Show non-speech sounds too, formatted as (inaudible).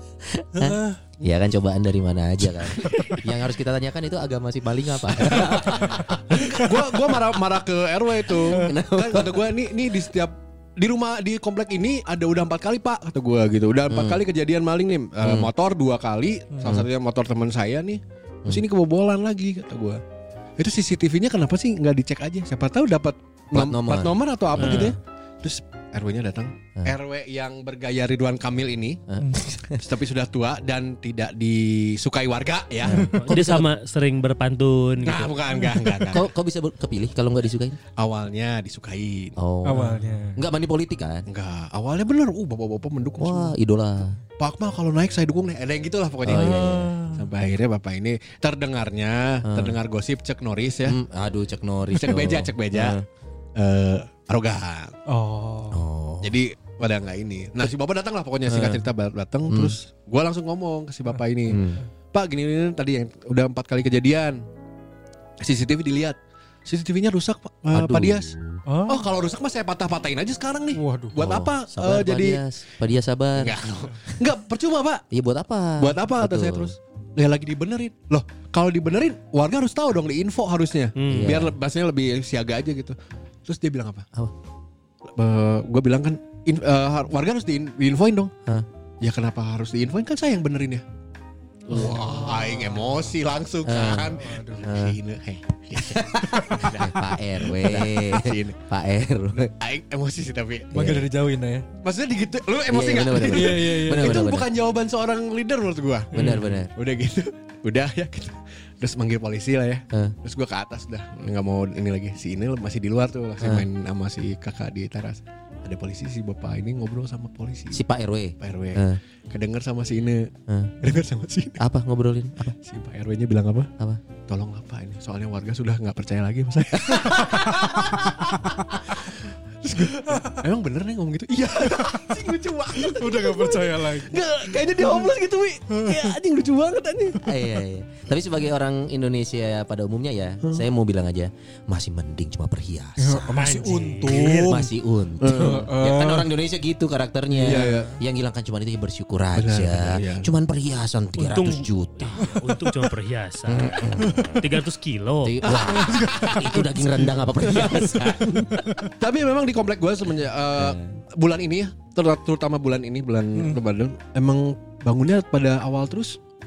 Heeh. Ya kan cobaan dari mana aja (laughs) kan. Yang harus kita tanyakan itu agama si paling apa? (laughs) gua gua marah marah ke RW itu. kan kata gua nih nih di setiap di rumah di komplek ini ada udah empat kali pak kata gua gitu udah Hmm. empat kali kejadian maling nih Eh, motor dua kali salah satunya motor teman saya nih terus Hmm. ini kebobolan lagi kata gua itu CCTV-nya kenapa sih nggak dicek aja siapa tahu dapat Plat nomor. nom- Hmm. plat nomor atau apa gitu ya terus RW-nya datang RW yang bergaya Ridwan Kamil ini Hmm. (laughs) tapi sudah tua dan tidak disukai warga ya Hmm. Dia sama sering berpantun nah gitu. bukan enggak enggak, enggak. Kau kau bisa ber- kepilih kalau nggak disukain? awalnya disukai Oh. Awalnya. Enggak mani politik kan? Enggak, awalnya bener. Uh, bapak-bapak mendukung semua. Wah, idola. Pak Akmal kalau naik saya dukung deh. Ada yang gitulah pokoknya. Oh, iya, Ah. Sampai akhirnya bapak ini terdengarnya, terdengar gosip cek Norris ya. Hmm, aduh Cek Norris. Cek dong. Ah. beja, cek beja. Eh, arogan. Oh. Oh. Jadi pada nggak ini. Nah si bapak datang lah pokoknya Ah. singkat cerita bat- datang. Hmm. Terus gua langsung ngomong ke si bapak ini. Pak gini, gini tadi yang udah empat kali kejadian. CCTV dilihat. CCTV-nya rusak Pak, Eh, Pak Aduh. Dias. Oh. Oh kalau rusak mah saya patah-patahin aja sekarang nih. Waduh. Buat Oh, apa? Sabar, Eh, jadi Pak Dias. Pak Dias sabar. Enggak. Enggak, percuma, Pak. Iya buat apa? Buat apa kata Betul. saya terus? Ya lagi dibenerin. Loh, kalau dibenerin warga harus tahu dong di info harusnya. Hmm. Biar Iya. le- bahasanya lebih siaga aja gitu. Terus dia bilang apa? (laughs) Apa? gue bilang kan in- eh, har- warga harus diin- diinfoin dong. Hah? Ya kenapa harus diinfoin kan saya yang benerin ya. Wah, aing emosi langsung kan. Ini, eh, heh. Eh, Pak RW. Sini. Pak RW. Aing emosi sih tapi. Iya. Manggil dari jauh ini ya. Maksudnya digitu, lu emosi nggak? Benar (laughs) benar. Iya, iya, iya. Benar Itu benar. bukan jawaban seorang leader menurut gua. Benar benar. udah gitu (laughs) udah ya gitu terus manggil polisi lah ya Eh. terus gue ke atas dah nggak mau ini lagi si ini masih di luar tuh masih main sama si kakak di teras ada polisi si bapak ini ngobrol sama polisi Si Pak RW. Pak RW Eh. kedenger sama si ini Eh. kedenger sama si ini Apa ngobrolin? Apa? si Pak RW nya bilang apa Apa? tolong lah Pak ini soalnya warga sudah nggak percaya lagi sama saya (laughs) terus gue emang bener nih ngomong gitu iya (laughs) sih lucu banget Udah gak percaya lagi. Nggak, kayaknya dia homeless gitu wi kayak anjing lucu banget anjing Ah, iya, iya. Tapi sebagai orang Indonesia pada umumnya ya, Hmm. saya mau bilang aja masih mending cuma perhiasan. Masih Ya, Anjir, untung. masih untung. ya kan orang Indonesia gitu karakternya. Eh, Iya, iya. Yang hilangkan cuma itu ya bersyukur aja. benar, iya. Cuman perhiasan 300 Untung. juta. Untung cuma perhiasan. 300 Oh. kilo. Jadi, (laughs) wah, itu daging rendang apa perhiasan? Tapi memang di komplek gue semenjak eh, bulan ini ya, ter- terutama bulan ini bulan Ramadan, emang bangunnya pada awal terus